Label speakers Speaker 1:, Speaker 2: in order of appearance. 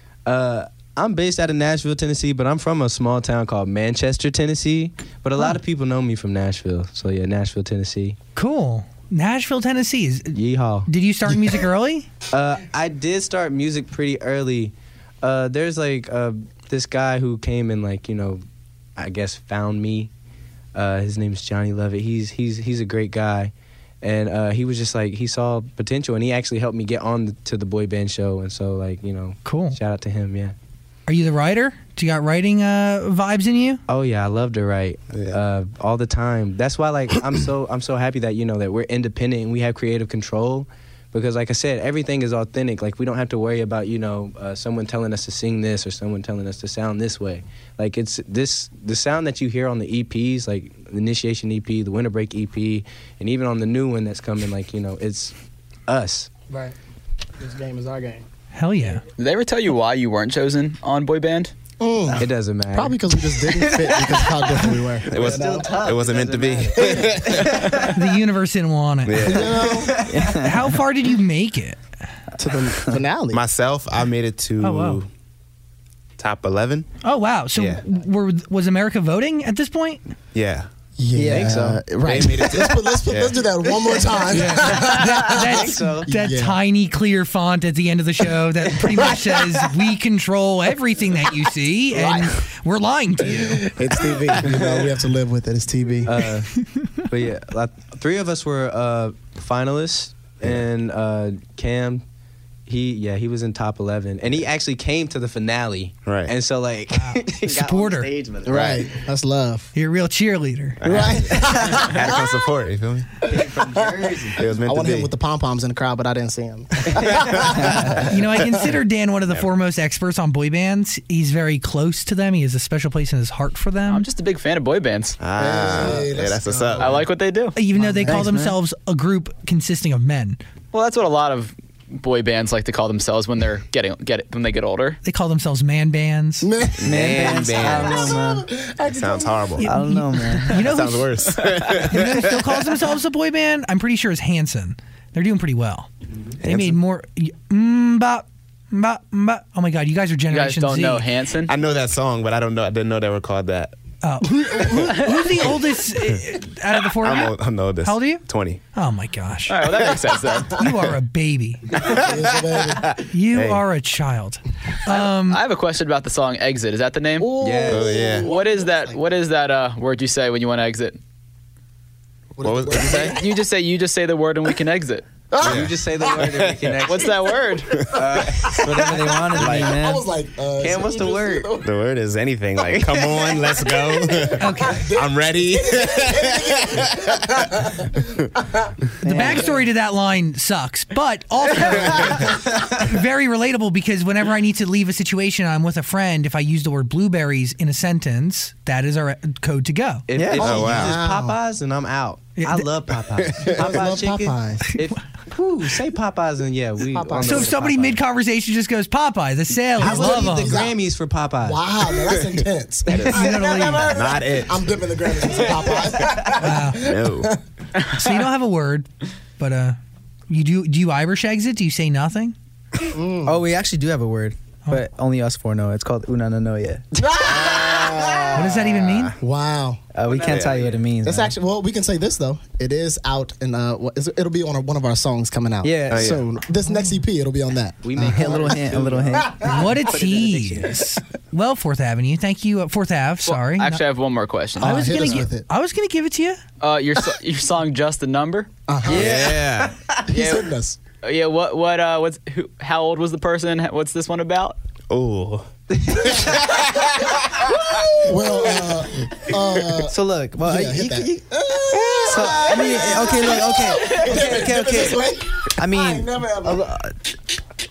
Speaker 1: Uh, I'm based out of Nashville, Tennessee, but I'm from a small town called Manchester, Tennessee. But a lot of people know me from Nashville, so yeah, Nashville, Tennessee.
Speaker 2: Cool. Nashville, Tennessee. Is,
Speaker 1: Yeehaw.
Speaker 2: did you start music early?
Speaker 1: Uh, I did start music pretty early. Uh, there's like uh, this guy who came and like you know, I guess found me. Uh, his name's Johnny Levitt. He's he's he's a great guy, and uh, he was just like he saw potential, and he actually helped me get on the, to the boy band show. And so like you know,
Speaker 2: Cool.
Speaker 1: Shout out to him. Yeah.
Speaker 2: Are you the writer? Do you got writing uh, vibes in you?
Speaker 1: Oh yeah, I love to write
Speaker 3: Yeah.
Speaker 1: uh, all the time. That's why like I'm so I'm so happy that you know that we're independent and we have creative control because like I said, everything is authentic. Like we don't have to worry about you know uh, someone telling us to sing this or someone telling us to sound this way. Like it's this the sound that you hear on the EPs, like the Initiation EP, the Winter Break EP, and even on the new one that's coming. Like you know, it's us.
Speaker 4: Right. This game is our game.
Speaker 2: Hell yeah.
Speaker 5: Did they ever tell you why you weren't chosen on boy band?
Speaker 1: It doesn't matter.
Speaker 4: Mm. Probably because we just didn't fit because of how different we were.
Speaker 3: It was. It wasn't meant to be.
Speaker 2: The universe didn't want it.
Speaker 3: Yeah.
Speaker 2: How far did you make it?
Speaker 4: to the finale.
Speaker 3: Myself, I made it to
Speaker 2: Oh, wow.
Speaker 3: top eleven.
Speaker 2: Oh wow. So
Speaker 3: Yeah.
Speaker 2: were, was America voting at this point?
Speaker 3: Yeah.
Speaker 4: yeah,
Speaker 1: think so.
Speaker 4: right.
Speaker 3: They made it to-
Speaker 4: let's, put, let's, put, let's do that one more time.
Speaker 2: That's, that
Speaker 4: Yeah.
Speaker 2: tiny clear font at the end of the show that pretty much says we control everything that you see and we're lying to you.
Speaker 4: It's TV. You know, we have to live with it. It's TV.
Speaker 1: Uh, but yeah, like, three of us were uh, finalists, and uh, Cam, he yeah he was in top eleven, and he actually came to the finale.
Speaker 3: Right.
Speaker 1: And so like, he got on
Speaker 2: Supporter.
Speaker 1: stage with us.
Speaker 4: right. That's love.
Speaker 2: You're a real cheerleader.
Speaker 4: Right.
Speaker 3: I had to come support. You feel me? It was meant
Speaker 4: I
Speaker 3: to
Speaker 4: want
Speaker 3: be.
Speaker 4: him with the pom poms in the crowd, but I didn't see him.
Speaker 2: You know, I consider Dan one of the foremost experts on boy bands. He's very close to them. He has a special place in his heart for them.
Speaker 5: I'm just a big fan of boy bands.
Speaker 3: ah,
Speaker 4: Hey,
Speaker 3: yeah, that's
Speaker 4: let's
Speaker 3: what's up.
Speaker 5: I like what they do.
Speaker 2: even though they call
Speaker 6: Thanks, man.
Speaker 2: themselves a group consisting of men,
Speaker 5: Well, that's what a lot of boy bands like to call themselves when they're getting get when they get older.
Speaker 2: they call themselves man bands.
Speaker 3: Man
Speaker 6: Man, bands, I don't
Speaker 3: bands.
Speaker 6: know, man.
Speaker 3: That sounds horrible.
Speaker 6: I don't know, man.
Speaker 2: You know,
Speaker 3: Sounds
Speaker 2: who,
Speaker 3: worse.
Speaker 2: you know who still calls themselves a boy band? I'm pretty sure is Hanson. They're doing pretty well. They made more. Mm, bop, bop, bop. Oh my God, you guys are
Speaker 5: You
Speaker 2: Generation
Speaker 5: guys don't
Speaker 2: Z.
Speaker 5: know Hanson?
Speaker 3: I know that song, but I don't know. I didn't know they were called that.
Speaker 2: Oh, who, who, who's the oldest uh, out of the four? of
Speaker 3: I'm,
Speaker 2: you?
Speaker 3: old, I'm the oldest.
Speaker 2: How old are you?
Speaker 3: Twenty.
Speaker 2: Oh my gosh.
Speaker 5: All right, well that makes sense then.
Speaker 2: You are a baby. You are a child. Um,
Speaker 5: I have a question about the song "Exit." Is that the name?
Speaker 1: Yeah.
Speaker 3: Oh yeah.
Speaker 5: What is that? What is that uh, word you say when you want to exit?
Speaker 3: What was what you say?
Speaker 5: You just say you just say the word and we can exit.
Speaker 1: You just say the word and we connect.
Speaker 5: What's that word?
Speaker 6: Whatever they wanted to be,
Speaker 4: I
Speaker 6: man.
Speaker 1: Oh.
Speaker 4: was like, uh,
Speaker 1: Cam, what's the word?
Speaker 3: The word is anything. Like, come on, let's go. I'm ready.
Speaker 2: The backstory to that line sucks, but also very relatable because whenever I need to leave a situation, I'm with a friend. If I use the word blueberries in a sentence, that is our code to go.
Speaker 1: If, if
Speaker 3: Oh,
Speaker 1: he
Speaker 3: wow.
Speaker 1: uses Popeyes, and I'm out.
Speaker 2: Yeah,
Speaker 1: I
Speaker 2: th-
Speaker 1: love Popeyes. Popeyes
Speaker 4: love
Speaker 1: chicken.
Speaker 4: Popeyes.
Speaker 1: If, whew, say Popeyes and yeah, we.
Speaker 4: Popeyes.
Speaker 1: on the
Speaker 2: So
Speaker 1: way
Speaker 2: if
Speaker 1: to
Speaker 2: somebody
Speaker 1: Popeyes.
Speaker 2: mid conversation just goes Popeye, the sailor,
Speaker 1: I would
Speaker 2: love
Speaker 1: eat the
Speaker 2: him.
Speaker 1: Grammys for Popeyes.
Speaker 4: wow, man, that's intense.
Speaker 2: You gotta leave.
Speaker 3: Not it.
Speaker 4: I'm dipping the Grammys into Popeyes.
Speaker 3: No.
Speaker 2: So you don't have a word, but uh, you do. Do you Irish exit? Do you say nothing?
Speaker 6: Oh, we actually do have a word, but only us four know. it. It's called una no no yeah.
Speaker 2: What does that even mean?
Speaker 4: Wow.
Speaker 6: Uh, we can't tell you what it means.
Speaker 4: That's
Speaker 6: man.
Speaker 4: actually well. We can say this though. It is out, and uh, what is it- it'll be on a, one of our songs coming out.
Speaker 6: Yeah. Oh, yeah.
Speaker 4: soon. This next EP, it'll be on that.
Speaker 1: We make
Speaker 6: a little hint, a little hint.
Speaker 2: What a tease. Well, Fourth Avenue, thank you, uh, Fourth Ave. Sorry,
Speaker 5: Actually, I have one more question.
Speaker 2: I
Speaker 4: Uh,
Speaker 2: was
Speaker 4: hit
Speaker 2: gonna
Speaker 4: us
Speaker 2: gi-
Speaker 4: with it.
Speaker 2: I was gonna give it to you.
Speaker 5: Uh, your so- your song "Just a Number."
Speaker 3: Yeah.
Speaker 4: Uh-huh. He's hitting us.
Speaker 5: Uh, yeah. What what uh what's who, how old was the person? What's this one about?
Speaker 3: Oh.
Speaker 4: Well, uh,
Speaker 6: So look, well,
Speaker 4: Yeah,
Speaker 6: you,
Speaker 4: hit
Speaker 6: you, So I mean, okay, look, okay, okay, okay, okay. I mean,
Speaker 4: Never ever.